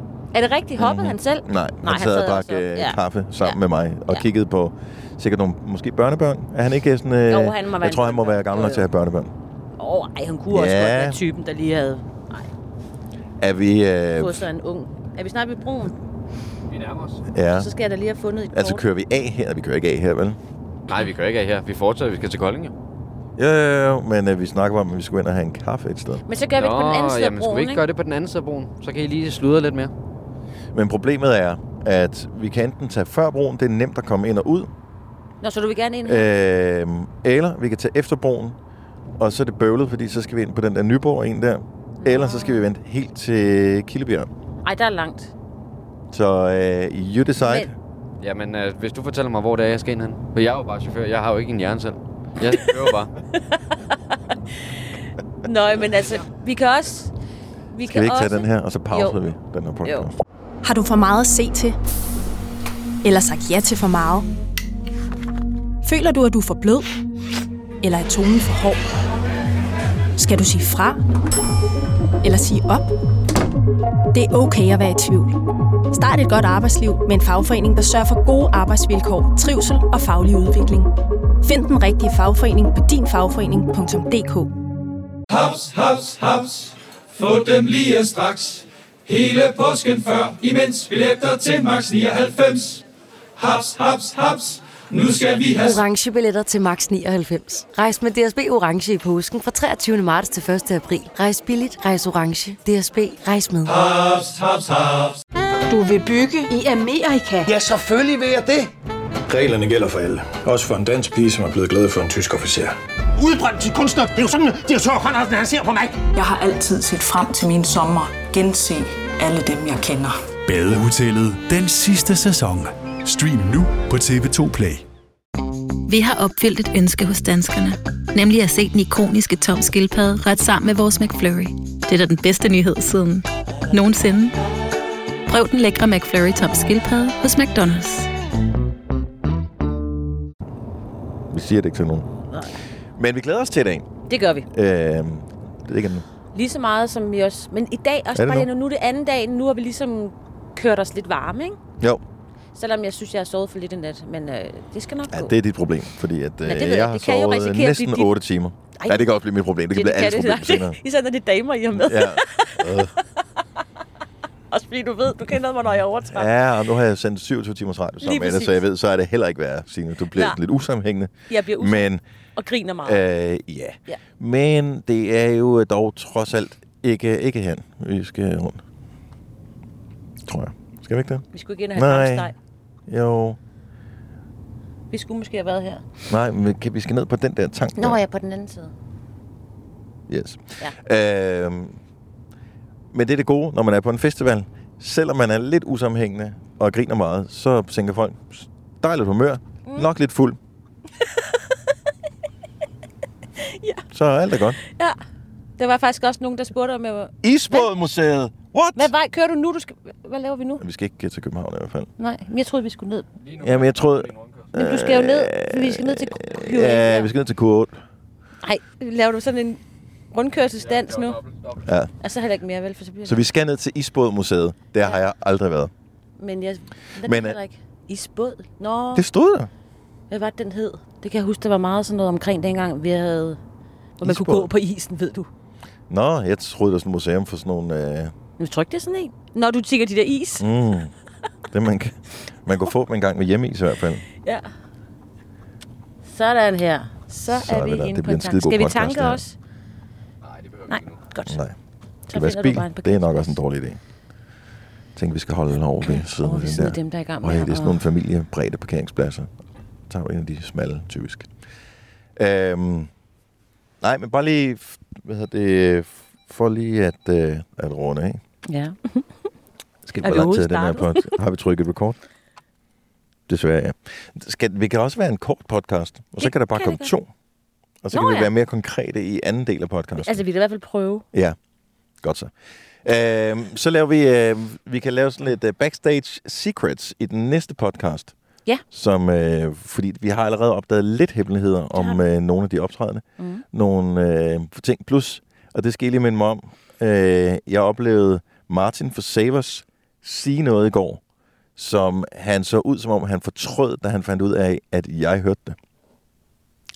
Er det rigtigt? Hoppede mm-hmm. han selv? Mhm. Nej, Nej han sad og drak også op. øh, kaffe sammen ja. med mig og ja. kiggede på sikkert nogle måske børnebørn. Er han ikke sådan... Øh, Jo, han må være jeg en tror, han må være gammel nok til at have børnebørn. Åh, oh, ej, han kunne ja. også Ja. godt være typen, der lige havde Er vi... Øh, fået sig en ung. Er vi snart ved broen? Vi nærmer os. Ja. Så skal jeg da lige have fundet et altså, kort. kører vi af her? Vi kører ikke af her, vel? Nej, vi kører ikke af her. Vi fortsætter, vi skal til Kolding, jo. Jo, jo, jo, men øh, vi snakker om, at vi skulle ind og have en kaffe et sted. Men så gør vi det på den anden side af jamen, skulle broen, vi ikke ikke? gøre det på den anden side af broen? Så kan I lige sludre lidt mere. Men problemet er, at vi kan enten tage før broen, det er nemt at komme ind og ud, Nå, så du vil gerne ind her? øh, eller vi kan tage efter broen, og så er det bøvlet, fordi så skal vi ind på den der Nyborg en der, eller så skal vi vente helt til Kildebjerg. Ej, der er langt. Så øh, you decide. Jamen, øh, hvis du fortæller mig, hvor det er, jeg skal ind hen. For jeg er jo bare chauffør. Jeg har jo ikke en hjerne selv. Jeg kører bare. Nå, men altså, vi kan også... Vi Skal vi ikke tage den her, og så pauser Jo. vi den her podcast? Jo. Har du for meget at se til? Eller sagt ja til for meget? Føler du, at du er for blød? Eller er tonen for hård? Skal du sige fra? Eller sige op? Det er okay at være i tvivl. Start et godt arbejdsliv med en fagforening, der sørger for gode arbejdsvilkår, trivsel og faglig udvikling. Find den rigtige fagforening på dinfagforening.dk. Haps, haps, haps. Få dem lige straks. Hele påsken før, imens billetter til max 99. Haps, haps, haps. Nu skal vi have... orange billetter til max 99. Rejs med DSB orange i påsken fra 23. marts til 1. april. Rejs billigt, rejs orange. DSB rejs med. Haps, haps, haps. Du vil bygge i Amerika? Ja, selvfølgelig vil jeg det. Reglerne gælder for alle. Også for en dansk pige, som er blevet glad for en tysk officer. Udbrændt til kunstner. Det er jo sådan, at de har tørt, han, han ser på mig. Jeg har altid set frem til min sommer. Gense alle dem, jeg kender. Badehotellet den sidste sæson. Stream nu på TV2 Play. Vi har opfyldt et ønske hos danskerne. Nemlig at se den ikoniske tom skildpadde ret sammen med vores McFlurry. Det er da den bedste nyhed siden nogensinde. Prøv den lækre McFlurry tom skildpadde hos McDonald's. Vi siger det ikke til nogen. Nej. Men vi glæder os til dagen. Det gør vi. Øh, det er ikke nu. Lige så meget som vi også... Men i dag også Er det nu? bare lige nu. Nu er det anden dag. Nu har vi ligesom kørt os lidt varme, ikke? Jo, Selvom jeg synes, jeg har sovet for lidt i nat. Men øh, det skal nok ja, gå. det er dit problem, fordi at, øh, det ved jeg. jeg har Det kan jo sovet risikere at blive næsten dit- 8 timer. Ej. Ja, det kan også blive mit problem. Det kan blive alles problem senere. Især når det er damer, I har med. Ja. Øh. også fordi du ved, du kender mig, når jeg overtræder. Ja, og nu har jeg sendt 27 timers radio sammen Lige med dig, præcis. så jeg ved, så er det heller ikke værre, Signe. Du bliver Nej. lidt usammenhængende. Jeg bliver usikker Men, og griner meget. øh, ja. ja. Men det er jo dog trods alt ikke, ikke hen, vi skal rundt. Tror jeg. Skal vi ikke det? Vi skulle ikke ind og have Nej. hamsteg. Jo. Vi skulle måske have været her. Nej, men vi kan- vi skal ned på den der tank. Nå, der. jeg er på den anden side. Yes. Ja. Øhm, men det er det gode, når man er på en festival. Selvom man er lidt usammenhængende og griner meget, så tænker folk, "S- dejligt humør, mm. nok lidt fuld. ja. Så er alt er godt. Ja. Der var faktisk også nogen, der spurgte om jeg var... Isbådmuseet! What? Hvad vej kører du nu? Du skal... Hvad laver vi nu? Vi skal ikke til København i hvert fald. Nej, men jeg troede, vi skulle ned. Jamen, jeg troede... Men du skal jo ned, for vi skal ned til... Øh, Ja, vi skal ned til K8. Nej, laver du sådan en rundkørselsdans nu? Ja. Og så heller ikke mere, vel? For så bliver Så vi skal ned til Isbådmuseet. Der har jeg aldrig været. Men jeg... Den Men, øh, Men, heller ikke. Isbåd? Nå, Det stod der. hvad var det, den hed? Det kan jeg huske, der var meget sådan noget omkring dengang, vi havde... Hvor man kunne Isbåd. gå på isen, ved du. Nå, jeg troede, det var sådan et museum for sådan nogle... Øh, Nu tror ikke, det er sådan en. Når du tigger de der is. Mm. Det man kan, man kunne få dem en gang med hjemme i hvert fald. Ja. Sådan her. Så, Så er, er vi vi der. inde Det på bliver en en skidegod tank. Skal podcast, det vi tanke her. også? Nej, det behøver Nej, godt. Nej. Så Det, finder være du bil, bare en det er nok også en dårlig idé. Jeg tænker, vi skal holde den over ved siden Over af ved den siden der. af dem, der er i gang Øj, med det er at- sådan nogle familiebredte parkeringspladser. Så tager vi en af de smalle, typisk. Øhm, nej, men bare lige, f- hvad hedder det, f- for lige at, øh, at runde af. Ja. Skal Er hvor vi lang tid er den her overhovedet pod? Har vi trykket record? Desværre, ja. Skal, vi kan også være en kort podcast, og så Det kan der bare kan komme det to. Og så Nå kan vi ja. være mere konkrete i anden del af podcasten. Altså, vi kan i hvert fald prøve. Ja, godt så. Øh, så laver vi, øh, vi kan lave sådan lidt øh, backstage secrets i den næste podcast. Ja. Som, øh, fordi vi har allerede opdaget lidt hemmeligheder om øh, nogle af de optrædende. Mm. Nogle øh, ting. Plus, og det skete lige med min mom, øh, jeg oplevede Martin for Savers sige noget i går, som han så ud som om, han fortrød, da han fandt ud af, at jeg hørte det.